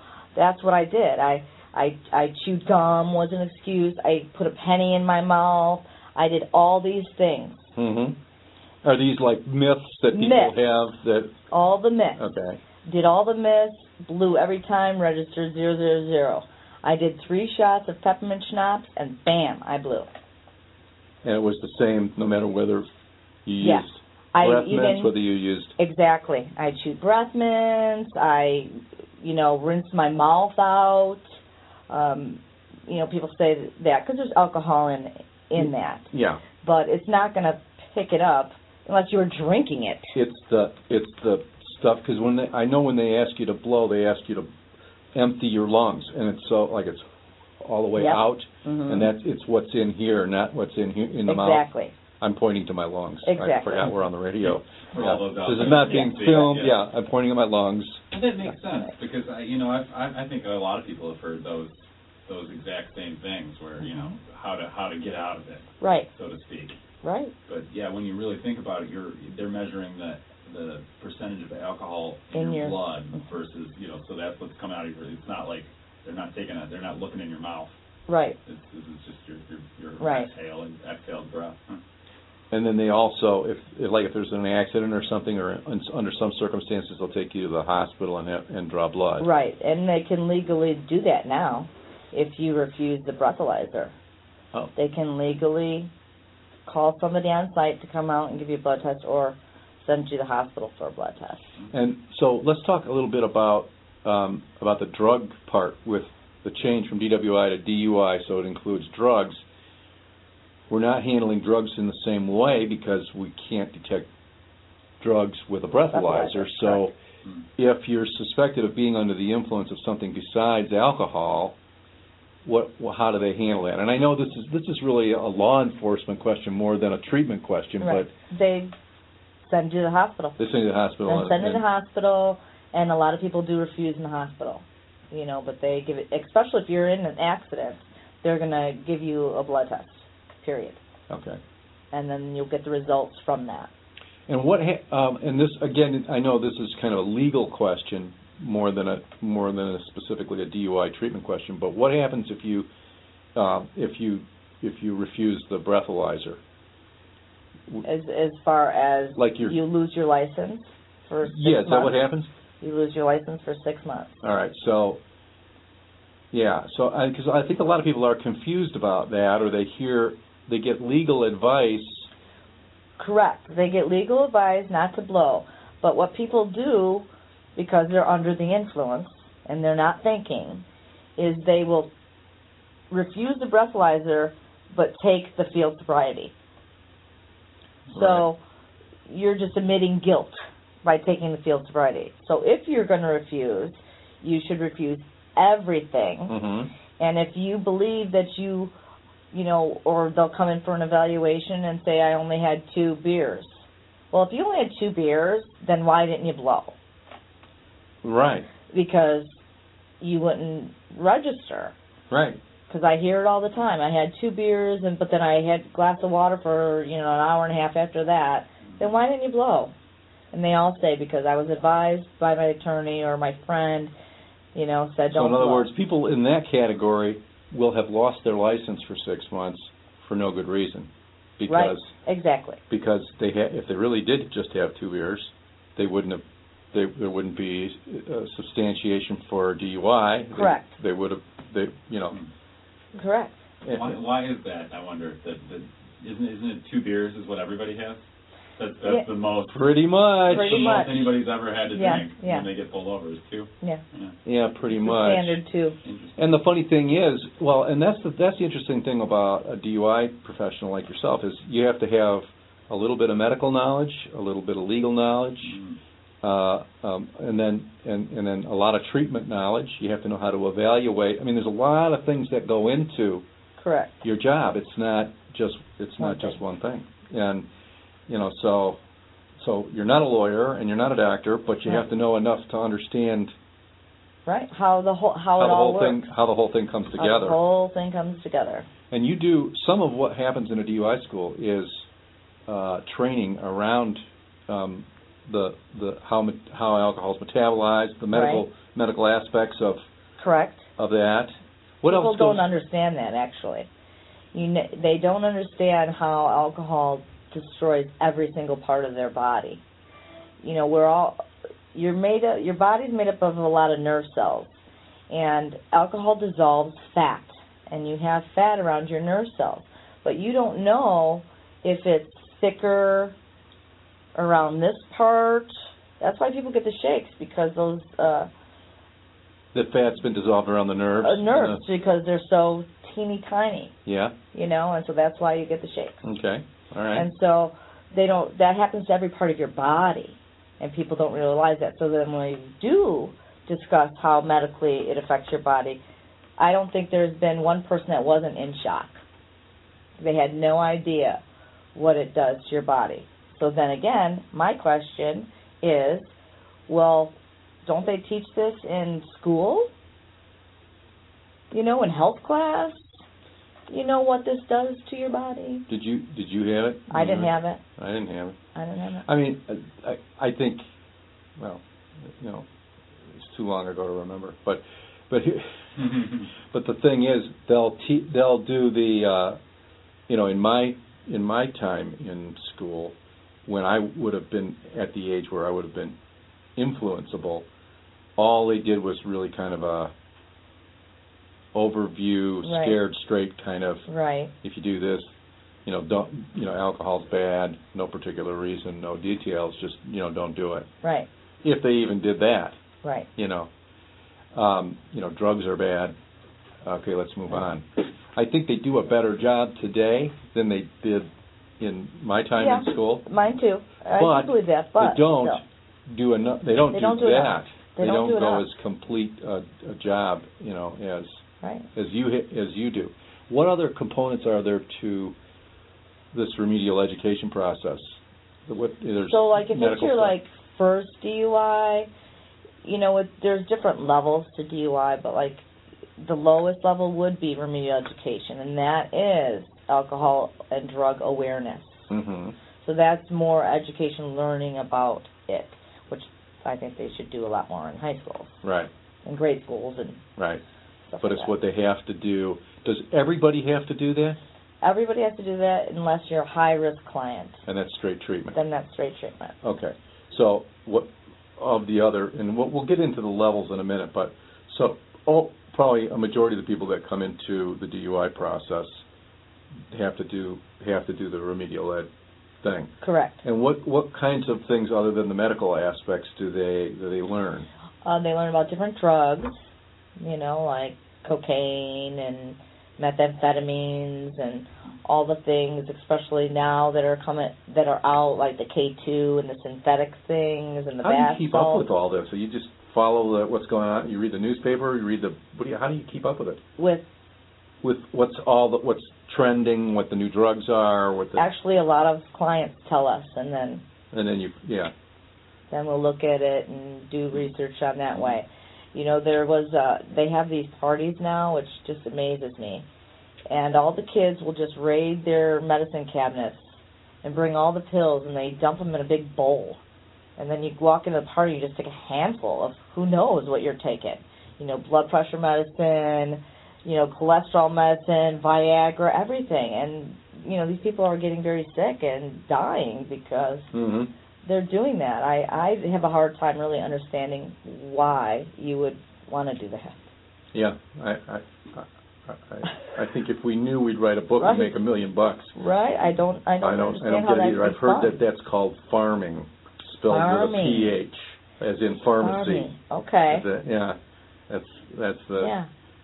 that's what I did. I I I chewed gum was an excuse. I put a penny in my mouth. I did all these things, Mm-hmm. Are these like myths that people Myths. have that? all the myths. Okay. did all the mist, blew every time, registered zero zero zero. I did three shots of peppermint schnapps, and bam, I blew. And it was the same no matter whether you Yeah. used I breath mints, even whether you used exactly. I chewed breath mints. I, you know, rinsed my mouth out. Um, you know, people say that because there's alcohol in Mm-hmm. in that, yeah. but it's not going to pick it up unless you were drinking it. it's the it's the stuff because when they I know when they ask you to blow, they ask you to empty your lungs, and it's so like it's all the way Yep. out, Mm-hmm. and that's it's what's in here, not what's in here in the mouth. exactly. I'm pointing to my lungs. I Exactly. forgot we're on the radio. For all Yeah. those out This there is not that being can't see it, filmed. yeah. Yeah, I'm pointing at my lungs. And that makes sense because I, you know, I've, I, I think a lot of people have heard those those exact same things where you know Mm-hmm. how to how to get out of it, Right, so to speak. right. But yeah, when you really think about it, you're they're measuring the the percentage of alcohol in, In your, your- Mm-hmm. blood versus you know, so that's what's coming out of your. It's not like they're not taking a they're not looking in your mouth. Right. It's, this is just your your, your Right. exhale and exhaled breath. And then they also, if, if like if there's an accident or something, or un- under some circumstances, they'll take you to the hospital and have, and draw blood. Right, and they can legally do that now if you refuse the breathalyzer. Oh. They can legally call somebody on site to come out and give you a blood test or send you to the hospital for a blood test. And so let's talk a little bit about um, about the drug part with the change from DWI to DUI, so it includes drugs. We're not handling drugs in the same way because we can't detect drugs with a breathalyzer. Breathalyzer, So if you're suspected of being under the influence of something besides alcohol, what wh- how do they handle that? And I know this is this is really a law enforcement question more than a treatment question, Right. They send you to the hospital. but they send you to the hospital. Then and- send you to and- the hospital, and a lot of people do refuse in the hospital. You know, but they give it, especially if you're in an accident, they're going to give you a blood test, period. okay. And then you'll get the results from that. And what, ha- um, and this, again, I know this is kind of a legal question more than a, more than a specifically a DUI treatment question, but what happens if you, um, if you, if you refuse the breathalyzer? As as far as Like your, you lose your license for six yeah, is that what months. happens? You lose your license for six months. All right, so, yeah, so I, because I think a lot of people are confused about that, or they hear, they get legal advice, Correct. They get legal advice not to blow. But what people do, because they're under the influence and they're not thinking, is they will refuse the breathalyzer but take the field sobriety. So you're just admitting guilt by taking the field sobriety. So if you're going to refuse, you should refuse everything. hmm And if you believe that you, you know, or they'll come in for an evaluation and say, I only had two beers. Well, if you only had two beers, then why didn't you blow? right, Because you wouldn't register. right, Because I hear it all the time. I had two beers, and but then I had a glass of water for you know an hour and a half after that. Then why didn't you blow? And they all say because I was advised by my attorney or my friend, you know, said So don't in other blow. words, people in that category will have lost their license for six months for no good reason, because Right. exactly. because they ha- if they really did just have two beers, they wouldn't have they there wouldn't be uh, substantiation for DUI. They- Correct. They, would have they you know. eh, Correct. Why, why is that? I wonder. That, that isn't isn't it two beers is what everybody has. That's that's Yeah. the most. Pretty much. that's the Pretty most much. anybody's ever had to Yeah, drink yeah. when they get pulled over is two. Yeah. Yeah, pretty The much. Standard too. Interesting. And the funny thing is, well, and that's the that's the interesting thing about a DUI professional like yourself is you have to have a little bit of medical knowledge, a little bit of legal knowledge, Mm. uh, um, and then and, and then a lot of treatment knowledge. You have to know how to evaluate. I mean, there's a lot of things that go into Correct. your job. It's not just it's One not just one thing. And you know, so so you're not a lawyer and you're not a doctor, but you Right. have to know enough to understand Right. How the whole how, how it the all whole works. thing how the whole thing comes together. How the whole thing comes together. And you do some of what happens in a DUI school is uh, training around um, the the how me- how alcohol is metabolized, the medical medical aspects of Correct. of that. What People else goes? don't understand that actually. You know, they don't understand how alcohol destroys every single part of their body. You know, we're all you're made up. Your body's made up of a lot of nerve cells, and alcohol dissolves fat, and you have fat around your nerve cells. But you don't know if it's thicker around this part. That's why people get the shakes because those. Uh, the fat's been dissolved around the nerves. uh, and nerves because they're so teeny tiny, the- yeah. you know, and so that's why you get the shakes. Okay. All right. And so they don't. That happens to every part of your body, and people don't realize that. So then when you do discuss how medically it affects your body, I don't think there's been one person that wasn't in shock. They had no idea what it does to your body. So then again, my question is, well, don't they teach this in school? You know, in health class? You know what this does to your body? Did you did you have it? I didn't have it. I didn't have it. I didn't have it. I mean, I, I think, well, you know, it's too long ago to remember. But but here- but the thing is, they'll te- they'll do the, uh, you know, in my in my time in school, when I would have been at the age where I would have been influenceable, all they did was really kind of a overview, Right. scared straight kind of Right. if you do this, you know, don't, you know, alcohol's bad, no particular reason, no details, just, you know, don't do it. Right. If they even did that, Right. you know, um, you know, drugs are bad. Okay, let's move on. I think they do a better job today than they did in my time Yeah. in school. Mine too. I But do believe that, but they don't still, do enough. They don't They do don't do that. enough. They don't do go enough. as complete a, a job, you know, as right. as you hit- as you do. What other components are there to this remedial education process? What there's So like if it's medical your stuff. like first DUI, you know, it, there's different levels to DUI, but like the lowest level would be remedial education, and that is alcohol and drug awareness. Mhm. So that's more education learning about it, which I think they should do a lot more in high schools right, and grade schools and right. stuff But like it's that. what they have to do. Does everybody have to do that? Everybody has to do that unless you're a high risk client. And that's straight treatment. Then that's straight treatment. Okay. So what of the other, and we'll, we'll get into the levels in a minute, but so oh, probably a majority of the people that come into the DUI process have to do have to do the remedial ed thing. Correct. And what what kinds of things other than the medical aspects do they do they learn? Uh, they learn about different drugs, you know, like cocaine and methamphetamines and all the things, especially now that are coming that are out, like the K two and the synthetic things and the how do you keep up bath with all this? So you just follow the, what's going on. You read the newspaper. You read the. What do you, how do you keep up with it? salts. With With what's all the, what's trending, what the new drugs are, what the, actually, a lot of clients tell us, and then and then you yeah then we'll look at it and do research on that way. You know, there was uh they have these parties now which just amazes me. And all the kids will just raid their medicine cabinets and bring all the pills and they dump them in a big bowl. And then you walk into the party, you just take a handful of who knows what you're taking. You know, blood pressure medicine, you know, cholesterol medicine, Viagra, everything. And you know, these people are getting very sick and dying because Mm-hmm. they're doing that. I I have a hard time really understanding why you would want to do that. Yeah, I, I, I, I, I think if we knew, we'd write a book and Right. make a million bucks. Right? I don't I don't, I don't, understand I don't how get it either. that's I've heard that that's called farming, spelled with a Farming. ph, as in pharmacy. Okay. Is it- yeah, that's that's the yeah.